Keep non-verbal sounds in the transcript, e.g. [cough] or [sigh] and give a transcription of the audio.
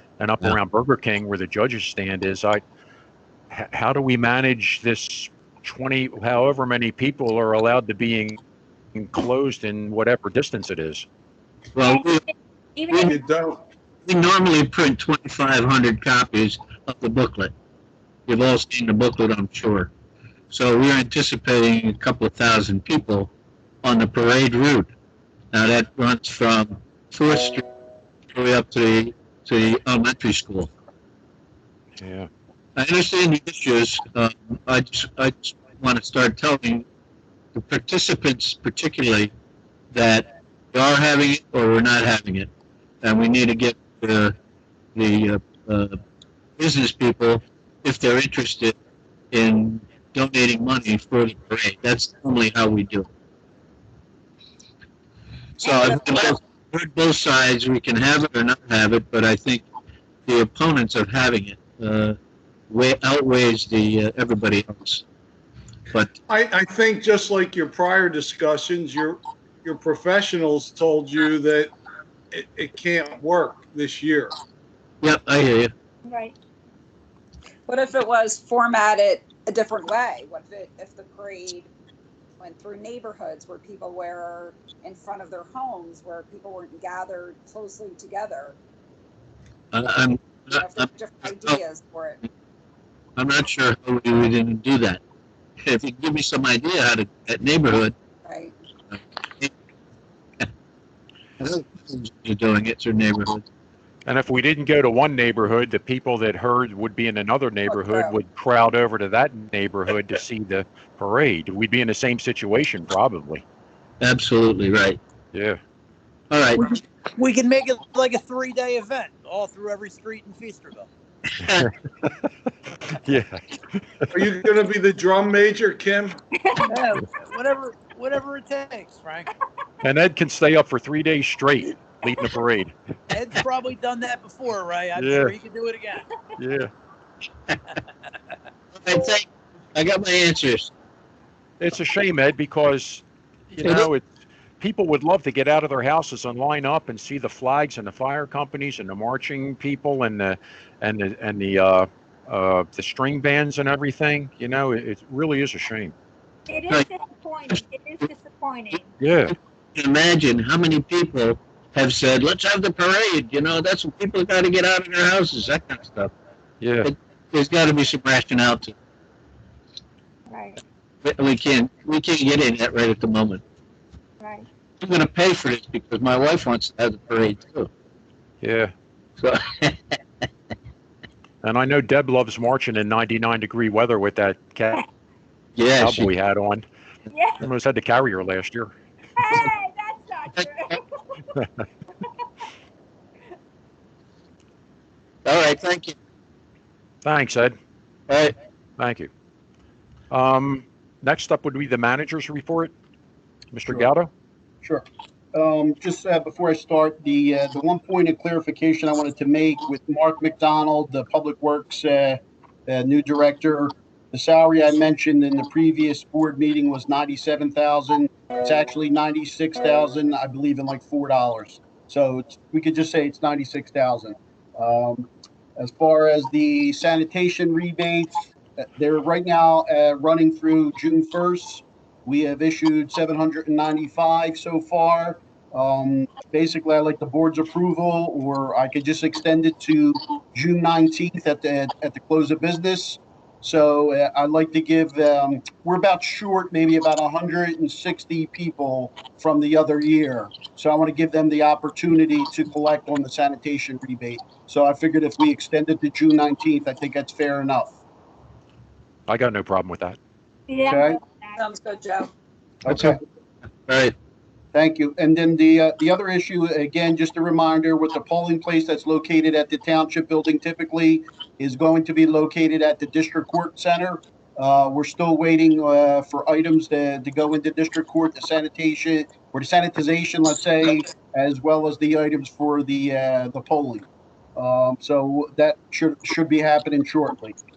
and up Yeah. around Burger King where the judges stand is. I, h- how do we manage this 20, however many people are allowed to be en- enclosed in whatever distance it is? Well, we- Even if we, You don't, we normally print 2,500 copies of the booklet. You've all seen the booklet, I'm sure. So we're anticipating a couple of thousand people on the parade route. Now that runs from Fourth Street all the way up to the, to the elementary school. Yeah. I understand the issues. Um, I just, I just want to start telling the participants particularly that we are having it or we're not having it. And we need to get the, the uh, uh, business people, if they're interested in donating money for the parade. That's normally how we do it. So I've heard both- heard both sides. We can have it or not have it, but I think the opponents of having it uh, way outweighs the uh, everybody else. But I, I think just like your prior discussions, your, your professionals told you that it, it can't work this year. yep, I hear you. right, What if it was formatted a different way? What if it, if the parade went through neighborhoods where people were in front of their homes, where people weren't gathered closely together? I, I'm You know, if there I'm, were different uh, ideas for it. I'm not sure how we would even do that. If you give me some idea how to that neighborhood Right. you're doing it, it's your neighborhood. And if we didn't go to one neighborhood, the people that heard would be in another neighborhood crowd. would crowd over to that neighborhood to see the parade. We'd be in the same situation probably. Absolutely right. Yeah. All right. We can make it like a three-day event, all through every street in Feasterville. [laughs] Yeah. Are you gonna be the drum major, Kim? Yeah, whatever, whatever it takes, Frank. And Ed can stay up for three days straight leading the parade. Ed's probably done that before, right? I'm Yeah. sure he can do it again. Yeah. I think I got my answers. It's a shame, Ed, because, you It know, it, people would love to get out of their houses and line up and see the flags and the fire companies and the marching people and the, and the, and the, uh, uh, the string bands and everything, you know, it, it really is a shame. it is disappointing, it is disappointing. Yeah. Imagine how many people have said, "Let's have the parade." You know, that's what people got to get out of their houses. That kind of stuff. Yeah. There's got to be some rationale to. Right, it. We can't. We can't get in that right at the moment. right. I'm going to pay for this because my wife wants to have the parade too. Yeah. So [laughs] And I know Deb loves marching in 99 degree weather with that cat yeah, she, cowboy hat on. Yeah, Almost had to carry her last year. hey, that's not true. [laughs] all right. Thank you. Thanks, Ed. All right. Thank you. Um, next up would be the manager's report. Mr. Sure. Gatto? Sure. Um, Just uh, before I start, the, uh, the one point of clarification I wanted to make with Mark McDonald, the Public Works uh, uh, new director, the salary I mentioned in the previous board meeting was ninety-seven thousand. It's actually ninety-six thousand, I believe in like four dollars. So it's- we could just say it's ninety-six thousand. Um, As far as the sanitation rebates, uh, they're right now uh, running through June first. We have issued 795 so far. Um, Basically, I like the board's approval, or I could just extend it to June 19th at the, at the close of business. So uh, I'd like to give, um, we're about short, maybe about 160 people from the other year. So I want to give them the opportunity to collect on the sanitation rebate. So I figured if we extend it to June 19th, I think that's fair enough. I got no problem with that. Yeah. Sounds good, Joe. All Okay. right. Thank you. And then the, uh, the other issue, again, just a reminder, with the polling place that's located at the township building typically is going to be located at the district court center. Uh, we're still waiting, uh, for items to, to go into district court, the sanitation, or the sanitization, let's say, as well as the items for the, uh, the polling. Um, so that should, should be happening shortly.